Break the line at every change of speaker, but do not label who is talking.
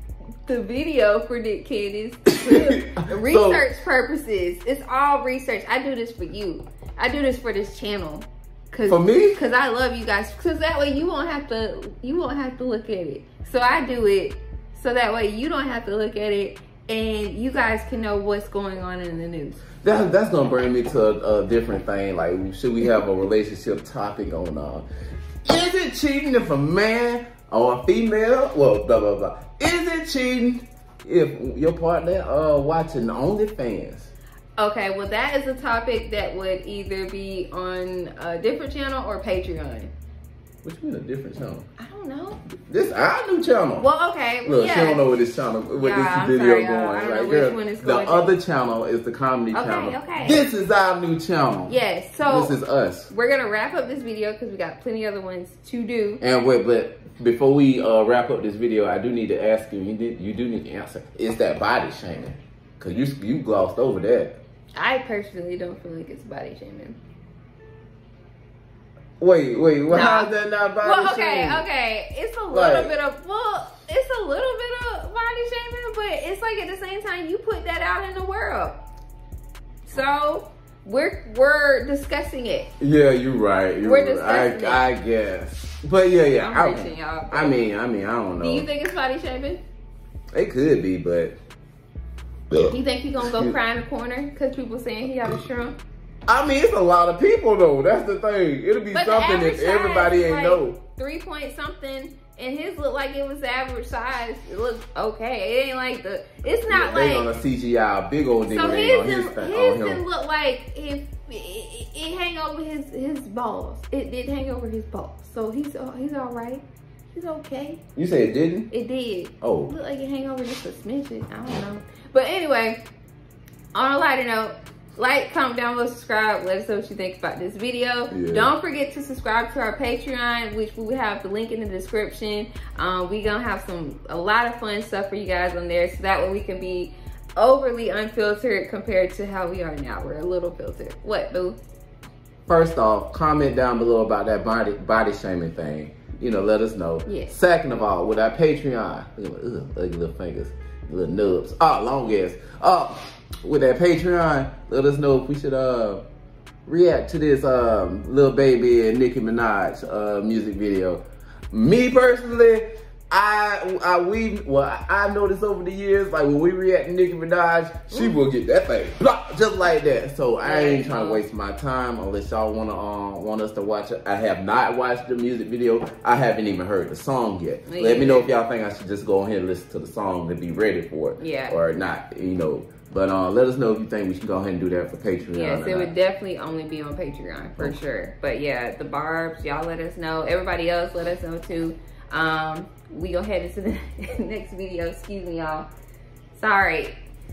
the video for Nick Cannon's research purposes. It's all research. I do this for you. I do this for this channel. Cause,
For me?
Cause I love you guys. Cause that way you won't have to you won't have to look at it. So I do it so that way you don't have to look at it and you guys can know what's going on in the news.
That, that's gonna bring me to a, a different thing. Like, should we have a relationship topic on? Uh, is it cheating if a man or a female? Well, blah blah blah. Is it cheating if your partner uh watching OnlyFans?
Okay, well that is a topic that would either be on a different channel or Patreon.
Which mean a different channel?
I don't know.
This our new channel.
Well, okay.
Look,
yeah.
she don't know where this channel, what
Yeah,
this video
sorry,
going.
don't know
Like, girl,
one is
the
going.
other channel is the comedy
Okay,
channel.
okay.
This is our new channel.
Yes. So
This is us.
we're gonna wrap up this video because we got plenty other ones to do.
And wait, but before we uh, wrap up this video, I do need to ask you. You, did, you do need to answer. Is that body shaming? Cause you you glossed over that.
I personally don't feel like it's body shaming.
Wait, wait. Well,
No.
how's that not body
Well, okay,
shaming?
okay. It's a little
Like-
bit of well, it's a little bit of body shaming, but it's like at the same time you put that out in the world. So we're we're discussing it.
Yeah, you're right. You're
We're
right.
discussing
I, I guess. But yeah, yeah.
I'm
I,
reaching, y'all.
I mean, I mean, I don't know.
Do you think it's body shaming?
it could be, but.
Do you think he gonna go cry in the corner because people saying he got a shrimp?
I mean, it's a lot of people though. That's the thing. It'll be
But
something if everybody ain't
like
know.
Three point something, and his looked like it was average size. It looked okay. It ain't like the. It's not
they
like.
CGI a big old nigga
So his
on his,
his
on
didn't look like if it, it, it hang over his his balls. It did hang over his balls. So he's uh, he's all right. He's okay.
You say it didn't?
It did.
Oh.
Look like it hang over just a smidgen. I don't know. But anyway, on a lighter note, like, comment down below, subscribe. Let us know what you think about this video.
Yeah.
Don't forget to subscribe to our Patreon, which we will have the link in the description. Um, we gonna have some a lot of fun stuff for you guys on there, so that way we can be overly unfiltered compared to how we are now. We're a little filtered. What, boo?
First off, comment down below about that body body shaming thing. You know, let us know.
Yes.
Second of all, with our Patreon, look at my ugh, ugly little fingers, little nubs. Oh, long ass. Oh, with that Patreon, let us know if we should uh react to this um Lil Baby and Nicki Minaj uh music video. Me personally, I, I, we, well, I, noticed over the years, like when we react to Nicki Minaj, she mm. will get that thing, blah, just like that. So I ain't trying to waste my time unless y'all wanna, um, want us to watch it. I have not watched the music video. I haven't even heard the song yet. Let me know if y'all think I should just go ahead and listen to the song to be ready for it,
yeah,
or not. You know. But uh, let us know if you think we should go ahead and do that for Patreon.
Yes, it would definitely only be on Patreon for okay. sure. But yeah, the Barbs, y'all let us know. Everybody else, let us know too. Um, we go head into the next video. Excuse me, y'all. Sorry.